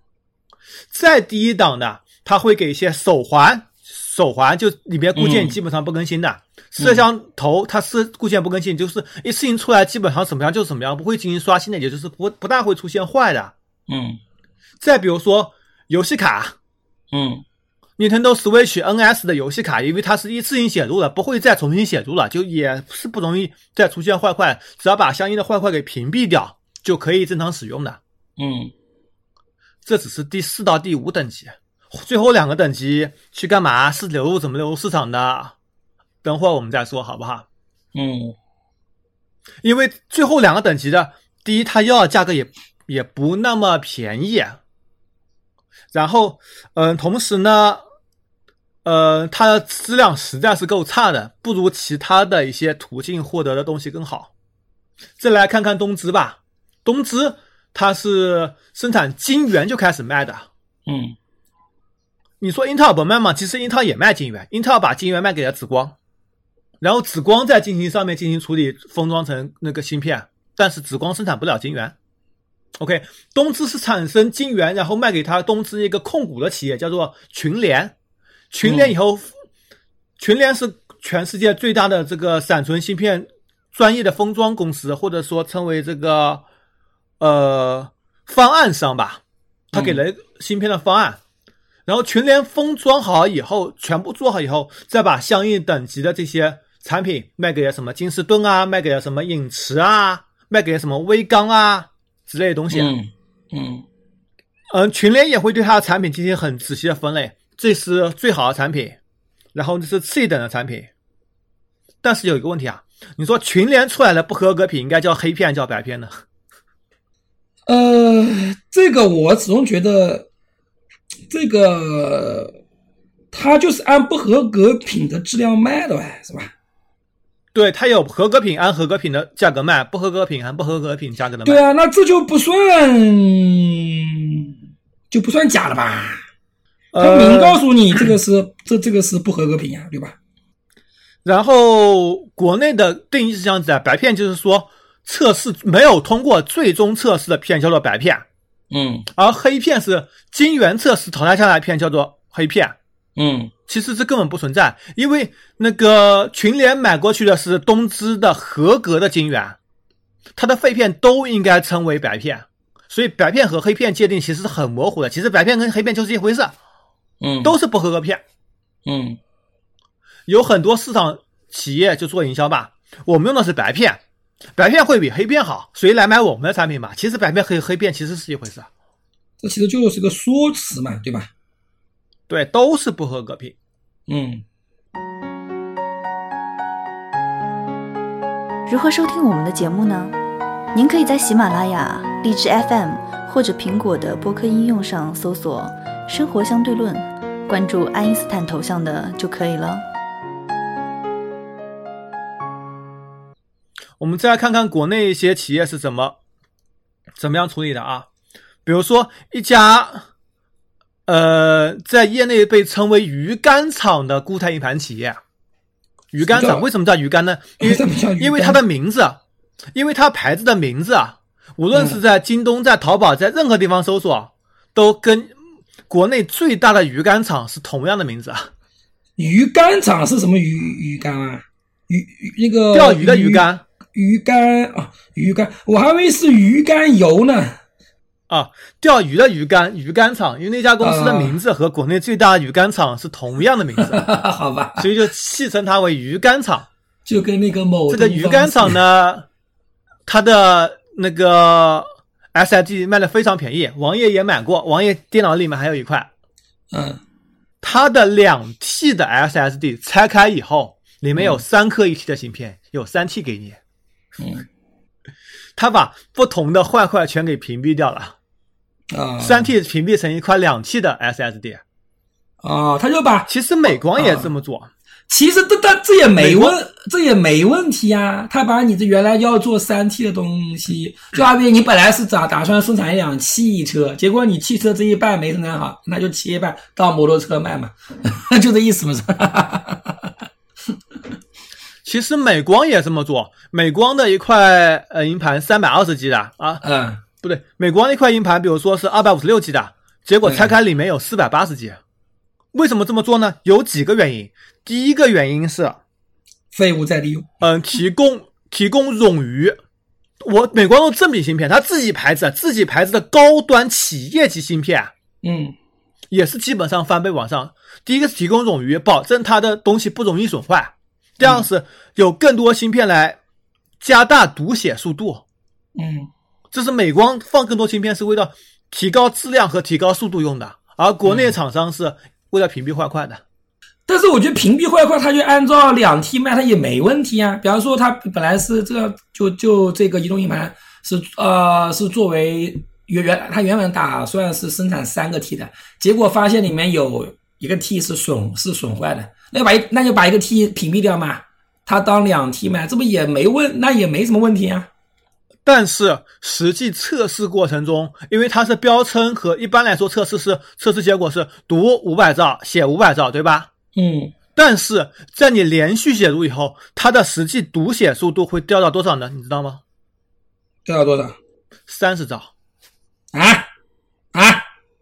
再低一档的，它会给一些手环，手环就里边固件嗯基本上不更新的，摄像头它是固件不更新，就是一次性出来基本上什么样就是什么样，不会进行刷新的，也就是不不大会出现坏的。嗯再比如说游戏卡。嗯 Nintendo Switch NS 的游戏卡，因为它是一次性写入的，不会再重新写入了，就也是不容易再出现坏块，只要把相应的坏块给屏蔽掉，就可以正常使用的。嗯这只是第四到第五等级，最后两个等级去干嘛？是流入怎么流入市场的？等会儿我们再说好不好？嗯因为最后两个等级的，第一它要的价格也也不那么便宜，然后嗯，同时呢，呃，它的质量实在是够差的，不如其他的一些途径获得的东西更好。再来看看东芝吧，东芝它是生产晶圆就开始卖的。嗯你说英特尔不卖吗？其实英特尔也卖晶圆，英特尔把晶圆卖给了紫光，然后紫光在进行上面进行处理，封装成那个芯片，但是紫光生产不了晶圆。OK，东芝是产生晶圆，然后卖给他东芝一个控股的企业，叫做群联。群联以后，群联是全世界最大的这个闪存芯片专业的封装公司，或者说称为这个呃方案商吧。他给了芯片的方案，然后群联封装好以后，全部做好以后，再把相应等级的这些产品卖给了什么金士顿啊，卖给了什么影驰啊，卖给了什么微刚啊之类的东西。嗯嗯嗯，群联也会对它的产品进行很仔细的分类，这是最好的产品，然后这是次一等的产品。但是有一个问题啊，你说群联出来的不合格品应该叫黑片叫白片呢？ 呃，这个我始终觉得，这个他就是按不合格品的质量卖的呗，是吧？对，它有合格品按合格品的价格卖，不合格品按不合格品价格的卖。对啊，那这就不算，就不算假了吧？他呃明告诉你这个是这这个是不合格品啊呀、对吧？然后国内的定义是这样子的，白片就是说测试没有通过最终测试的片叫做白片，嗯而黑片是晶圆测试淘汰下来的片叫做黑片。嗯其实这根本不存在，因为那个群联买过去的是东芝的合格的晶圆，它的废片都应该称为白片，所以白片和黑片界定其实是很模糊的。其实白片跟黑片就是一回事，嗯都是不合格片。嗯有很多市场企业就做营销吧，我们用的是白片，白片会比黑片好，谁来买我们的产品吧？其实白片和黑片其实是一回事，这其实就是个说辞嘛，对吧？对，都是不合格品。 嗯如何收听我们的节目呢？您可以在喜马拉雅、荔枝 FM 或者苹果的播客应用上搜索“生活相对论”，关注爱因斯坦头像的就可以了。我们再来看看国内一些企业是怎么怎么样处理的啊，比如说一家呃在业内被称为“鱼竿厂”的固态硬盘企业，鱼竿什么厂叫为什么叫鱼竿呢？因这为不叫鱼竿因为它的名字，啊因为它牌子的名字啊，无论是在京东、在淘宝、在任何地方搜索，都跟国内最大的鱼竿厂是同样的名字啊。鱼竿厂是什么鱼鱼竿啊？鱼鱼那个钓鱼的鱼竿鱼竿啊，鱼竿，我还以为是鱼竿油呢。 啊，钓鱼的鱼竿鱼竿厂，因为那家公司的啊名字和国内最大的鱼竿厂是同样的名 字，好吧，所以就戏称它为鱼竿厂。就跟那个某这个东鱼方竿厂呢，它的那个 SID 卖的非常便宜，王爷也买过，王爷电脑里面还有一块，是，嗯，它的两 T 的 SSD 拆开以后，里面有三颗一 T 的芯片，有三 T 给你。嗯， 它把不同的坏坏全给屏蔽掉了，啊，三 T 屏蔽成一块两 T 的 SSD。啊，他就把，其实美光也这么做，其实这这这也美没国问，这也没问题啊。他把你这原来要做三 T 的东西，就好比你本来是打打算生产一辆汽车，结果你汽车这一半没生产好，那就切一半当摩托车卖嘛， 就这意思嘛是吧？ 其实美光也这么做。美光的一块呃硬盘三百二十 G 的啊，嗯，不对，美光那块硬盘，比如说是二百五十六 G 的，结果拆开里面有四百八十 G。为什么这么做呢？有几个原因。第一个原因是，废物再利用，嗯，提供提供冗余。我美光用正品芯片，它自己牌子，啊自己牌子的高端企业级芯片啊嗯也是基本上翻倍往上。第一个是提供冗余，保证它的东西不容易损坏；第二是有更多芯片来加大读写速度，嗯这是美光放更多芯片是为了提高质量和提高速度用的，而国内厂商是为了屏蔽坏坏的。但是我觉得屏蔽坏坏，它就按照两 T 卖，它也没问题啊。比方说，它本来是这个，就就这个移动硬盘是呃是作为原原它原本打算是生产三个 T 的，结果发现里面有一个 T 是损是损坏的，那就把一那就把一个 T 屏蔽掉嘛，它当两 T 卖，这不也没问，那也没什么问题啊。但是实际测试过程中，因为它是标称和一般来说测试是测试结果是读五百兆写五百兆，对吧？嗯，但是在你连续写入以后，它的实际读写速度会掉到多少呢？你知道吗？掉到多少三十兆。啊啊？